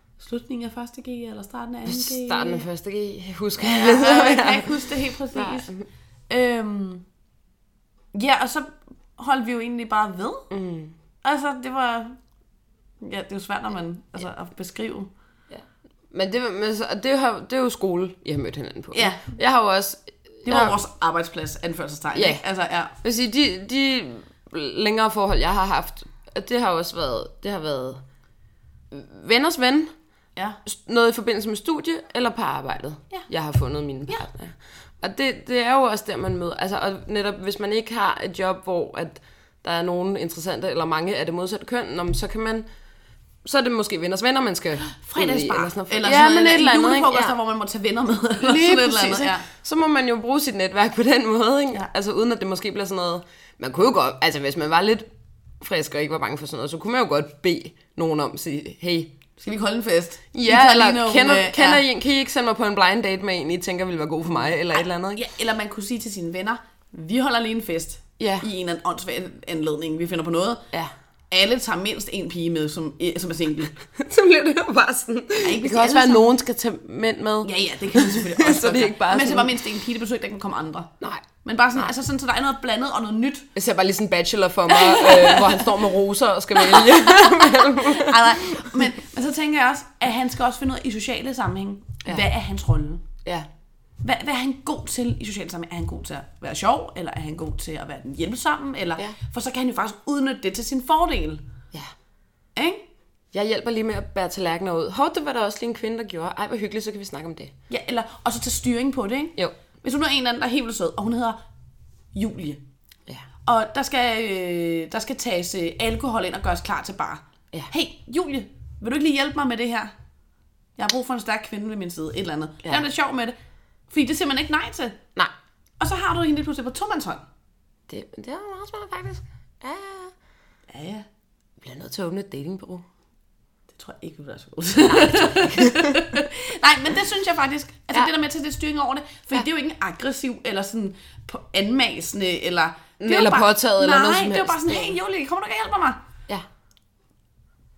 slutningen af 1. G eller starten af 2. G? Starten af første G, husker Ja, jeg. jeg kan ikke huske det helt præcis. Nej. Øhm, ja, og så holdt vi jo egentlig bare ved. Mm. Altså, det var... Ja, det er jo svært, når man... Altså, at beskrive. Men, det, men så, og det, har, det er jo skole, I har mødt hinanden på. Ja. Jeg har jo også... Det var jeg, vores arbejdsplads, anførselstegn. Ja. ikke? Altså, ja. Jeg vil sige, de, de længere forhold, jeg har haft, det har også været, det har været venners ven, Ja. noget i forbindelse med studie eller på arbejdet. Ja. Jeg har fundet mine partner. Og det, det er jo også der, man møder. Altså, og netop hvis man ikke har et job, hvor at der er nogen interessante, eller mange af det modsatte køn, nå, men så kan man så er det måske venners venner, man skal Fredagsbar. Eller sådan noget. Eller ja, sådan men et eller andet, ikke? julefrokoster, Ja. hvor man må tage venner med. Eller sådan et Lige eller præcis, andet, ikke? ja. Så må man jo bruge sit netværk på den måde, ikke? Ja. Ja. Altså uden at det måske bliver sådan noget... Man kunne jo godt... Altså hvis man var lidt frisk og ikke var bange for sådan noget, så kunne man jo godt bede nogen om at sige, hey, Skal vi ikke holde en fest? Vi Ja, tager eller lige nogle, kender, øh, kender ja. I en, kan I ikke sende mig på en blind date med en, I tænker ville være god for mig, eller et eller andet, ikke? Ja, eller man kunne sige til sine venner, vi holder lige en fest Ja. i en eller anden åndssvag anledning, vi finder på noget. Ja. Alle tager mindst en pige med, som, eh, som er single. så bliver det jo bare sådan... hvis det de kan også alle være, at sammen- nogen skal tage mænd med. Ja, ja, det kan man selvfølgelig også Så det er godt ikke bare Men så sådan- var mindst en pige, det betyder ikke, at der kan komme andre. Nej. Men bare sådan, altså sådan, så der er noget blandet og noget nyt. Jeg ser bare lige sådan en bachelor for mig, øh, hvor han står med roser og skal vælge. Ej, nej. Altså, Men, men så tænker jeg også, at han skal også finde ud af i sociale sammenhæng. Ja. Ja. Hvad er hans rolle? ja. Hvad, hvad er han god til i sociale sammenhæng? Er han god til at være sjov, eller er han god til at være den hjælpsomme? Eller, ja. Ja. For så kan han jo faktisk udnytte det til sin fordel. Ja. Ikke? Jeg hjælper lige med at bære tallerkener ud. Hov, det var der også lige en kvinde, der gjorde. Ej, hvor hyggeligt, så kan vi snakke om det. Ja, eller, og så tage styring på det. Ikke? Jo. Hvis du nu er en eller anden, der er helt vildt sød, og hun hedder Julie, Ja. og der skal, øh, der skal tages øh, alkohol ind og gøres klar til bar. Ja. Hey, Julie, vil du ikke lige hjælpe mig med det her? Jeg har brug for en stærk kvinde ved min side, et eller andet. Ja. Ja. Det er lidt sjov med det, fordi det siger man ikke nej til. Nej. Og så har du hende lige pludselig på tomandshånd. Det, det er meget smart, faktisk. Ja, ja, ja. Ja, ja. Jeg bliver nødt til at åbne et datingbureau. Det tror jeg ikke, vi bliver så gode til. Nej, Nej, men det synes jeg faktisk. Altså ja. Ja. det der med at tage det styring over det. For ja. det er jo ikke en aggressiv eller sådan på anmasende Mm. eller... Det er jo Eller påtaget eller noget Nej, som det er jo bare helst. sådan, hey Julie, kommer du ikke og hjælper mig? Ja.